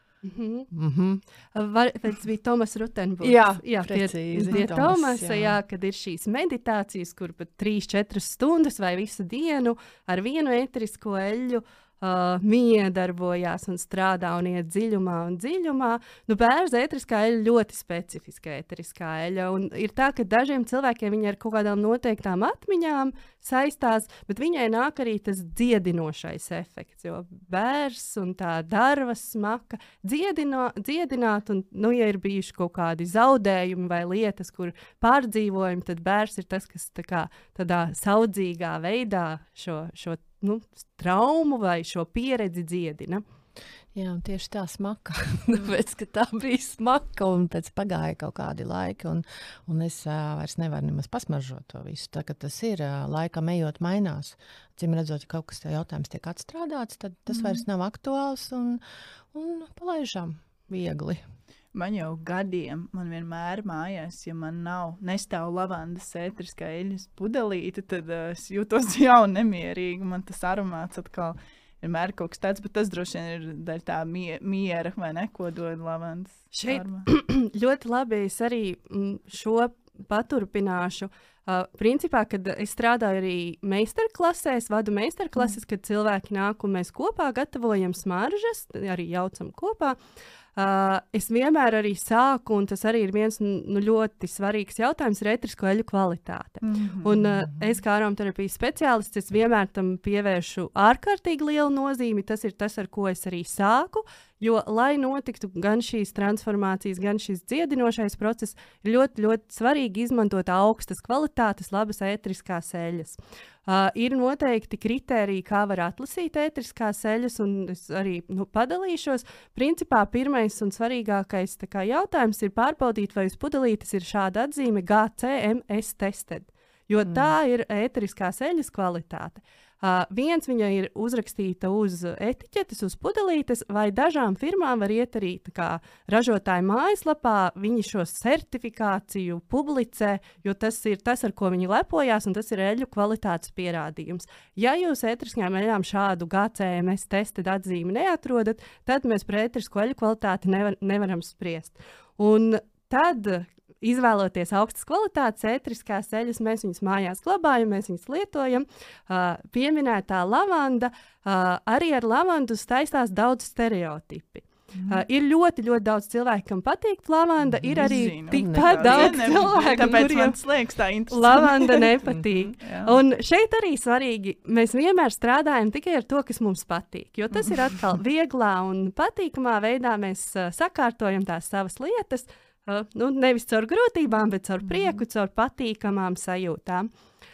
Mm -hmm. Mm -hmm. Var, tas bija Tomas Rutenburgs. Jā, jā precīzi. Pie, pie Tomasa, jā. jā, kad ir šīs meditācijas, kur pat 3-4 stundas vai visu dienu ar vienu eterisko eļu uh, miedarbojās un strādā un iet dziļumā un dziļumā. Nu, bērns ētriskā eļļa ļoti specifiska ētriskā eļļa. Ir tā, ka dažiem cilvēkiem viņa ar kaut kādām noteiktām atmiņām saistās, bet viņai nāk arī tas dziedinošais efekts. Jo bērns un tā darba smaka dziedino, dziedināt, un, nu, ja ir bijuši kaut kādi zaudējumi vai lietas, kur pārdzīvojumi, tad bērns ir tas, kas tā kā, tādā saudzīgā veidā šo, šo nu, traumu vai šo pieredzi dziedina. Jā, tieši tā smaka. Tāpēc, tā bija smaka, un pēc pagāja kaut kādi laiki, un, un es uh, vairs nevaru nemaz pasmaržot to visu. Tā tas ir uh, laikam ejot, mainās. Cim redzot, ja kaut kas tāds jautājums tiek atstrādāts, tad tas mm. vairs nav aktuāls un, un palaižam viegli. Man jau gadiem, man vienmēr mājās, ja man nav nestāv lavandas ētriskā eļļas pudelīte, tad uh, es jūtos jau nemierīgi. Man tas aromāts atkal vienmēr kaut kas tāds, bet tas droši vien ir daļa tā mie miera, vai ne, ko dod lavandas. Šeit ļoti labi es arī mm, šo paturpināšu. Uh, principā, kad es strādāju arī meistarklasēs, vadu meistarklases, mm. kad cilvēki nāk un mēs kopā gatavojam smaržas, arī jaucam kopā. Uh, Uh, es vienmēr arī sāku, un tas arī ir viens nu, ļoti svarīgs jautājums, ir ētrisko eļu kvalitāte. Mm -hmm. Un uh, es kā aromaterapijas speciālists, es vienmēr tam pievēršu ārkārtīgi lielu nozīmi. Tas ir tas, ar ko es arī sāku. Jo, lai notiktu gan šīs transformācijas, gan šis dziedinošais process, ir ļoti, ļoti svarīgi izmantot augstas kvalitātes, labas ētriskās eļļas. Uh, ir noteikti kriteriji, kā var atlasīt ētriskās eļļas, un es arī nu, padalīšos. Principā pirmais un svarīgākais kā, jautājums ir pārbaudīt, vai uz pudelītes ir šāda atzīme GCMS tested, jo mm. tā ir ētriskās eļļas kvalitāte. Uh, viens viņa ir uzrakstīta uz etiķetes, uz pudelītes, vai dažām firmām var iet arī ražotāju mājaslapā. Viņi šo certifikāciju publicē, jo tas ir tas, ar ko viņi lepojas, un tas ir eļļu kvalitātes pierādījums. Ja jūs ētriskajām eļļām šādu GCMS testu atzīmi neatrodat, tad mēs par ētrisko eļļu kvalitāti nevar, nevaram spriest. Un tad, izvēloties augstas kvalitātes ētriskās eļļas, mēs viņus mājās glabājam, mēs viņus lietojam. Uh, pieminētā lavanda, uh, arī ar lavandu saistās daudz stereotipi. Mm. Uh, ir ļoti, ļoti daudz cilvēku, kam patīk lavanda. Ir arī Zinu, tikpat daudz Ne, cilvēku, kuriem liekas, tā interesanti. lavanda nepatīk. Jā. Un šeit arī svarīgi, mēs vienmēr strādājam tikai ar to, kas mums patīk. Jo tas ir atkal vieglā un patīkamā veidā mēs uh, sakārtojam tās savas lietas. Uh, nu, nevis caur grūtībām, bet caur prieku, caur patīkamām sajūtām.